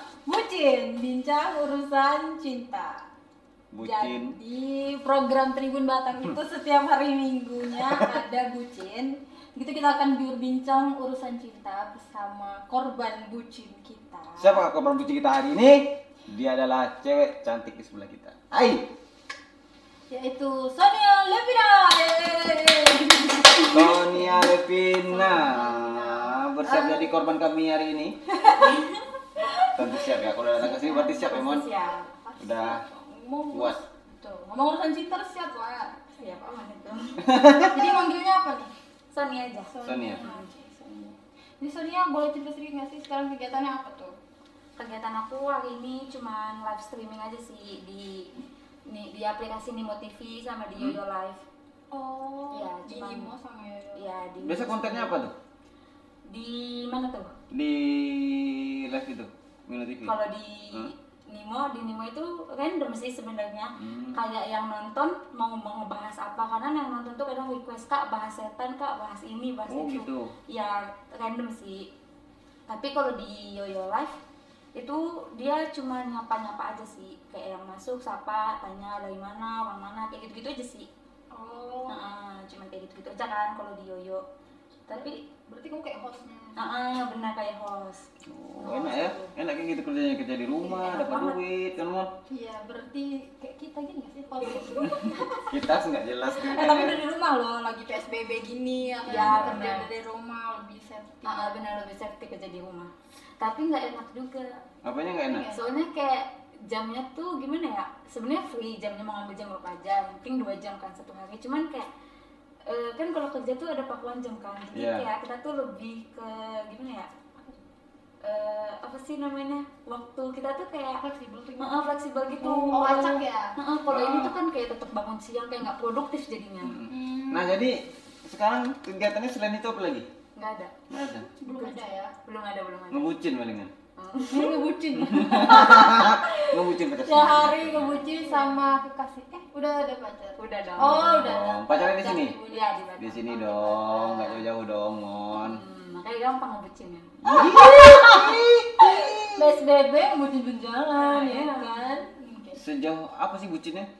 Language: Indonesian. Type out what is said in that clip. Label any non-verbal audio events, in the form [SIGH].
Bucin, bincang urusan cinta. Bucin. Jadi program Tribun Batak itu Hmm. setiap hari minggunya ada bucin. Gitu kita akan berbincang urusan cinta bersama korban bucin kita. Siapa korban bucin kita hari ini? Dia adalah cewek cantik di sebelah kita. Hai. Yaitu Sonia Levina. Yeay. Sonia Levina bersiap jadi korban kami hari ini. Tentu siap ya. Kalau datang ke sini berarti siap ya, Mon. Iya, Siap. Udah Ngomong- Kuat. Tuh, ngomong urusan cinta harus siap, Wak. ya, Siap aman itu. Jadi manggilnya apa nih? Sonia aja. Sonia. Jadi Sonia boleh cerita sedikit nggak sih sekarang kegiatannya apa tuh? kegiatan aku hari ini cuman live streaming aja sih di ni- di aplikasi Nimo TV Hmm? sama di Yoyo Live. Oh, Iya, di cuman- Imo sama Yoyo. Ya, di Biasa kontennya apa tuh? Di mana tuh? Di live itu, Milo TV. Kalau di Hmm? Nimo, di Nimo itu random sih sebenarnya. Hmm. Kayak yang nonton mau mau ngebahas apa karena yang nonton tuh kadang request Kak bahas setan, Kak bahas ini, bahas Oh, itu. gitu. Ya random sih. Tapi kalau di Yoyo Live itu dia cuma nyapa-nyapa aja sih kayak yang masuk sapa tanya dari mana orang mana kayak gitu-gitu aja sih Oh, Nah, cuma kayak gitu-gitu aja kan kalau di Yoyo tapi berarti kamu kayak hostnya. ah, ah, benar kayak host Oh, enak ya, enak kayak gitu kerjanya kerja di rumah, Enak dapat banget. duit, kan Mon? Iya, berarti kayak kita gini nggak sih [LAUGHS] host? Kita sih nggak jelas tuh. eh, tapi dari rumah loh, lagi PSBB gini, ya, kan? Iya, kerja benar. dari rumah lebih safety. ah, ah, benar lebih safety kerja di rumah tapi nggak enak juga Apanya nggak Iya. enak? soalnya kayak jamnya tuh gimana ya sebenarnya free jamnya mau ngambil jam berapa jam mungkin dua jam kan satu hari cuman kayak eh, kan kalau kerja tuh ada pakuan jam kan jadi Iya. kayak kita tuh lebih ke gimana ya Eh, apa sih namanya waktu kita tuh kayak Fleksibel tuh. Heeh, fleksibel gitu. Oh, acak ya? Heeh, kalau ini Ah. tuh kan kayak tetap bangun siang kayak nggak produktif jadinya. Hmm. Nah jadi sekarang kegiatannya selain itu apa lagi? Nggak ada. Nggak ada. Belum ada ya. Belum ada, belum ada. Ngebucin palingan. Heeh. Ini [LAUGHS] ngebucin. Ngebucin pacar. Sehari ngebucin sama kekasih. Eh, udah ada pacar. Udah dong. Oh, udah. ada. Dong, pacarnya di sini. Iya, di Batam. Di sini dong, nggak jauh-jauh dong, Mon. [LAUGHS] Hmm, makanya gampang ya. ngebucinnya. PSBB ngebucin berjalan ya Iya. kan. Oke. Sejauh apa sih [LAUGHS] bucinnya?